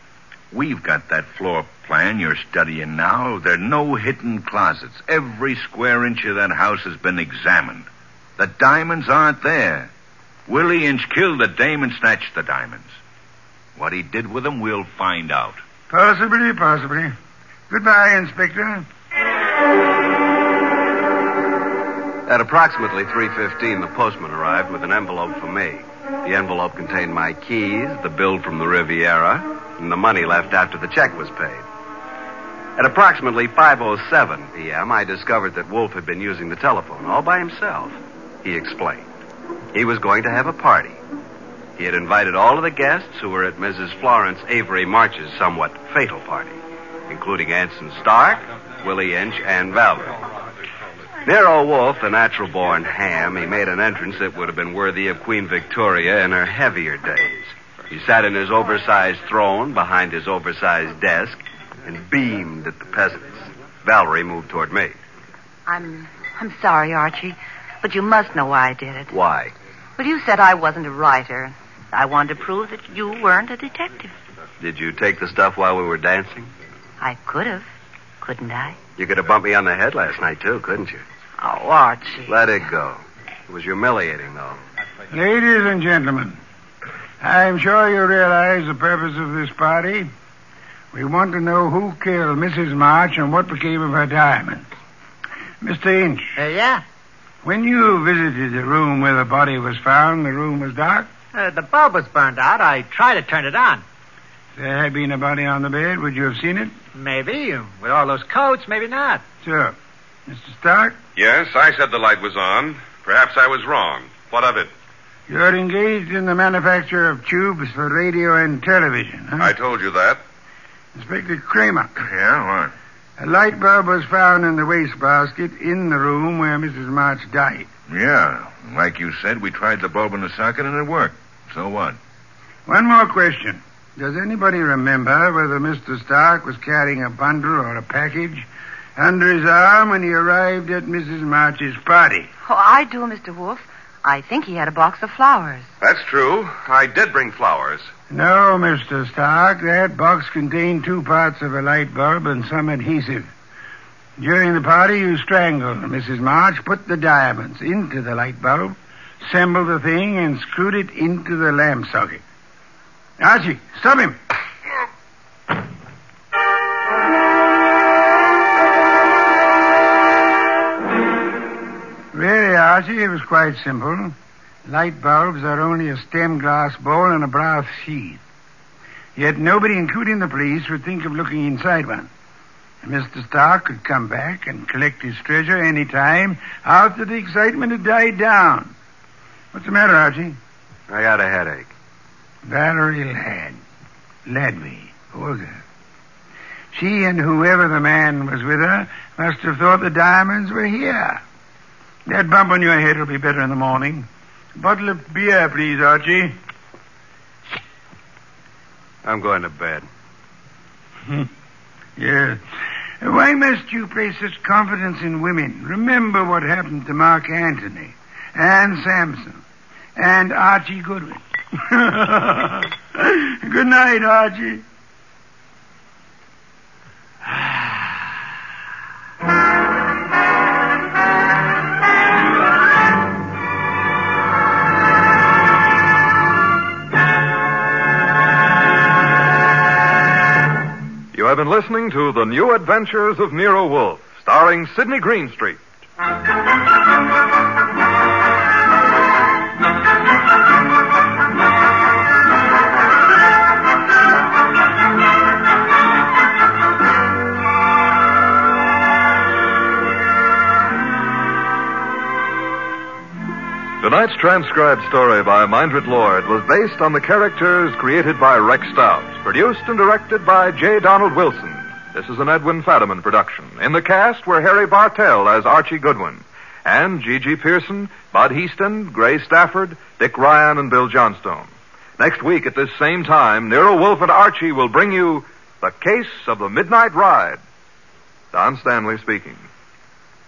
We've got that floor plan you're studying now. There are no hidden closets. Every square inch of that house has been examined. The diamonds aren't there. Willie Inch killed the dame and snatched the diamonds. What he did with them, we'll find out. Possibly, possibly. Goodbye, Inspector. At approximately 3.15, the postman arrived with an envelope for me. The envelope contained my keys, the bill from the Riviera, and the money left after the check was paid. At approximately 5.07 p.m., I discovered that Wolf had been using the telephone all by himself. He explained. He was going to have a party. He had invited all of the guests who were at Mrs. Florence Avery March's somewhat fatal party, including Anson Stark, Willie Inch, and Valerie. Nero Wolf, the natural born ham, he made an entrance that would have been worthy of Queen Victoria in her heavier days. He sat in his oversized throne behind his oversized desk and beamed at the peasants. Valerie moved toward me. I'm I'm sorry, Archie, but you must know why I did it. Why? Well, you said I wasn't a writer. I wanted to prove that you weren't a detective. Did you take the stuff while we were dancing? I could have, couldn't I? You could have bumped me on the head last night, too, couldn't you? Oh, Archie. Let it go. It was humiliating, though. Ladies and gentlemen, I'm sure you realize the purpose of this party. We want to know who killed Mrs. March and what became of her diamonds. Mr. Inch, Uh, yeah, when you visited the room where the body was found, the room was dark. uh, the bulb was burned out. I tried to turn it on. If there had been a body on the bed, would you have seen it? Maybe. With all those coats, maybe not. Sure. Mr. Stark, Yes, I said the light was on. Perhaps I was wrong. What of it? you're engaged in the manufacture of tubes for radio and television, huh? I told you that. Inspector Kramer, Yeah, what? a light bulb was found in the wastebasket in the room where Mrs. March died. Yeah. Like you said, we tried the bulb in the socket and it worked. So what? One more question. Does anybody remember whether Mr. Stark was carrying a bundle or a package under his arm when he arrived at Mrs. March's party? Oh, I do, Mr. Wolf. I think he had a box of flowers. That's true. I did bring flowers. No, Mr. Stark. That box contained two parts of a light bulb and some adhesive. During the party, you strangled Mrs. March, put the diamonds into the light bulb, assembled the thing, and screwed it into the lamp socket. Archie, stop him. Really, Archie, it was quite simple. Light bulbs are only a stem glass bowl and a brass sheath. Yet nobody, including the police, would think of looking inside one. Mr. Stark could come back and collect his treasure any time after the excitement had died down. What's the matter, Archie? I got a headache. Valerie Ladd. Ladby. Olga. She and whoever the man was with her must have thought the diamonds were here. That bump on your head will be better in the morning. Bottle of beer, please, Archie. I'm going to bed. Yes. Hmm. Why must you place such confidence in women? Remember what happened to Mark Antony and Samson and Archie Goodwin. Good night, Archie. You have been listening to The New Adventures of Nero Wolf, starring Sidney Greenstreet. Tonight's transcribed story by Mindred Lord was based on the characters created by Rex Stout, produced and directed by J. Donald Wilson. This is an Edwin Fadiman production. In the cast were Harry Bartell as Archie Goodwin, and G.G. Pearson, Bud Heaston, Gray Stafford, Dick Ryan, and Bill Johnstone. Next week at this same time, Nero Wolf and Archie will bring you The Case of the Midnight Ride. Don Stanley speaking.